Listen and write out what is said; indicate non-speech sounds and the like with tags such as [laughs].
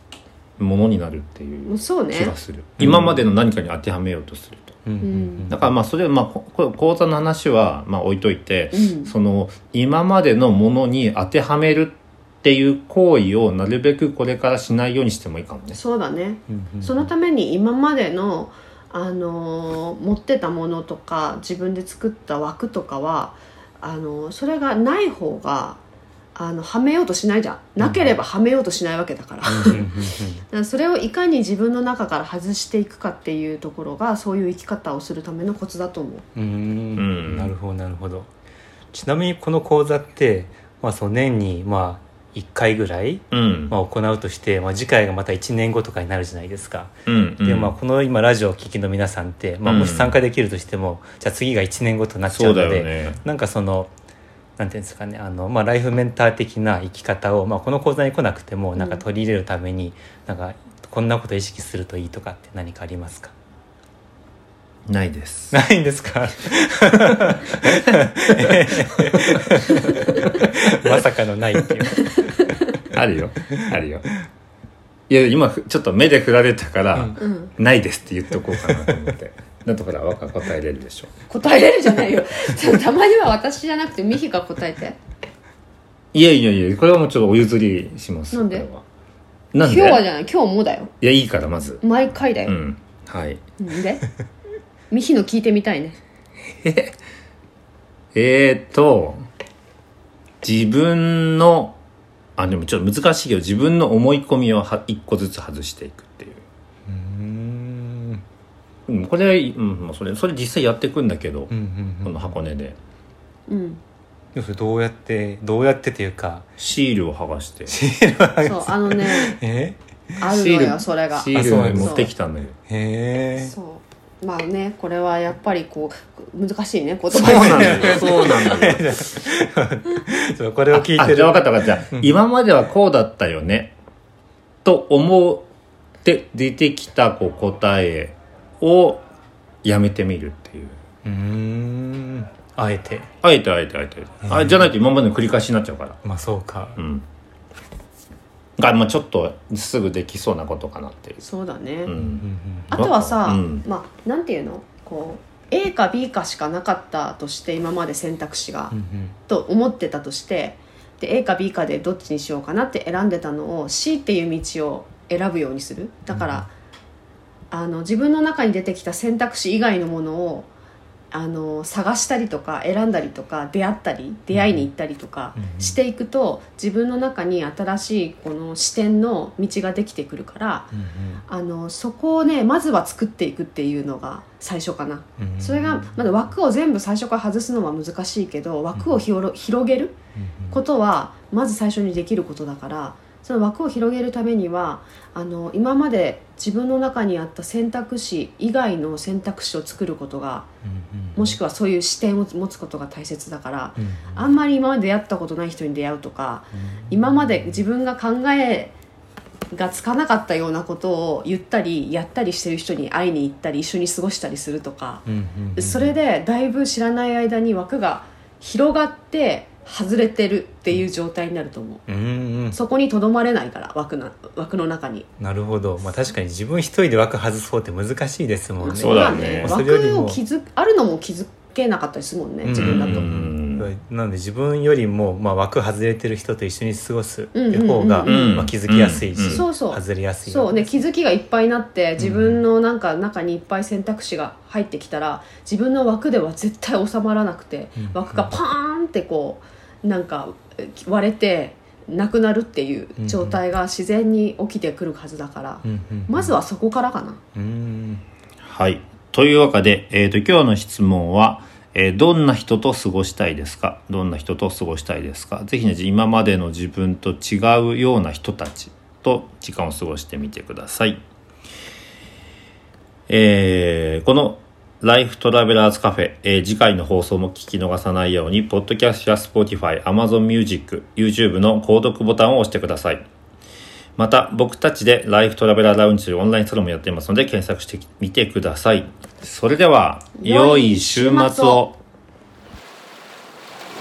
ものになるっていうそう気ねがする、今までの何かに当てはめようとするとうんうんうんだからまあそれまあここ講座の話はまあ置いといて、うんその今までのものに当てはめるっていう行為をなるべくこれからしないようにしてもいいかもね。そうだね、うんうんそのために今までの、あのー持ってたものとか自分で作った枠とかはあのーそれがない方があのはめようとしないじゃんなければはめようとしないわけだから。うんうんうんだ [laughs] からそれをいかに自分の中から外していくかっていうところがそういう生き方をするためのコツだと思う。うんううんんなるほどなるほどちなみにこの講座ってまあそう年にまあ一回ぐらいうんまあ行うとしてまあ次回がまた一年後とかになるじゃないですかうんうんでまあこの今ラジオを聴きの皆さんってまあうんもし参加できるとしてもじゃあ次が一年後となっちゃそううだのよでね。なんかそのなんていうんですかねあの、まあ、ライフメンター的な生き方を、まあ、この講座に来なくてもなんか取り入れるために、なんかこんなこと意識するといいとかって何かありますか [laughs] ないです。ないんですか [laughs] まさかのないっていう。 [laughs] あるよ。あるよ。いや今ふちょっと目で振られたから、うん、ないですって言っとこうかなと思って。 [laughs] なんとから若答えれるでしょ。答えれるじゃないよたまには私じゃなくてミヒが答えていやいやいやこれはもうちょっとお譲りします。なんでこれはなんで今日はじゃない今日もだよいやいいからまず。毎回だうよ、ん。はい。ん、でミヒの聞いてみたいねえーと、自分の、あ、でもちょっと難しいけど、自分の思い込みをは一個ずつ外していくっていう。うーんうんこれ、うん、まあそれ、それ実際やっていくんだけど、うんうんうこんの箱根で。うんでもそれどうやってどうやってというかシールを剥がして。シそうあのねえあるのよそれがーあそうなルんだ持ってきたんだよ。へえそうまあねこれはやっぱりこう難しいね言そうな葉んだよ。そうなんだよ。そうこれを聞いあてじるゃあ分かった分かった。今まではこうだったよね。と思って出てきたこう答えをやめてみるっていううーんあえてあえてあえてあえてあえてあじゃないと今までの繰り返しになっちゃうからまあそうかうんが、まあ、ちょっとすぐできそうなことかなっていうそうだね、ううんんあとはさ、うんまあなんていうのこう A か B かしかなかったとして今まで選択肢が、うんうんと思ってたとしてで A か B かでどっちにしようかなって選んでたのを C っていう道を選ぶようにするだから、あの自分の中に出てきた選択肢以外のものをあの探したりとか選んだりとか出会ったり出会いに行ったりとかうんうんしていくと、自分の中に新しいこの視点の道ができてくるからうんあのそこをねまずは作っていくっていうのが最初かな。うんうんそれがまだ枠を全部最初から外すのは難しいけど枠を広ろ広げることはまず最初にできることだからその枠を広げるためにはあの今まで自分の中にあった選択肢以外の選択肢を作ることがもしくはそういう視点を持つことが大切だからうんうんあんまり今まで出会ったことない人に出会うとか今まで自分が考えがつかなかったようなことを言ったりやったりしてる人に会いに行ったり一緒に過ごしたりするとかうんうんうんそれでだいぶ知らない間に枠が広がって外れてるっていう状態になると思ううんうんそこにとどまれないから枠な枠の中に、なるほどまあ確かに自分一人で枠外そうって難しいですもんねそうだねまあそれより枠もを気づあるのも気づけなかったりするもんね自分だと、ううんんなので自分よりも、まあ、枠外れてる人と一緒に過ごすって方が、うんうんうんうんまあ、気づきやすいし、うんうんそうそう外れやすいそうね気づきがいっぱいになって自分のなんか中にいっぱい選択肢が入ってきたら自分の枠では絶対収まらなくてうん枠がパーンってこうなんかえ割れてなくなるっていう状態が自然に起きてくるはずだからうんうんまずはそこからかなうんはい。というわけで、えー、と今日の質問は、えーどんな人と過ごしたいですかどんな人と過ごしたいですかぜひね、今までの自分と違うような人たちと時間を過ごしてみてください。えーこのライフトラベラーズカフェ、えー次回の放送も聞き逃さないように、ポッドキャストや Spotify、Amazon Music、YouTube の購読ボタンを押してください。また僕たちでライフトラベラーラウンジというオンラインサロンもやっていますので検索してみてくださいそれでは良良いい週週末末をを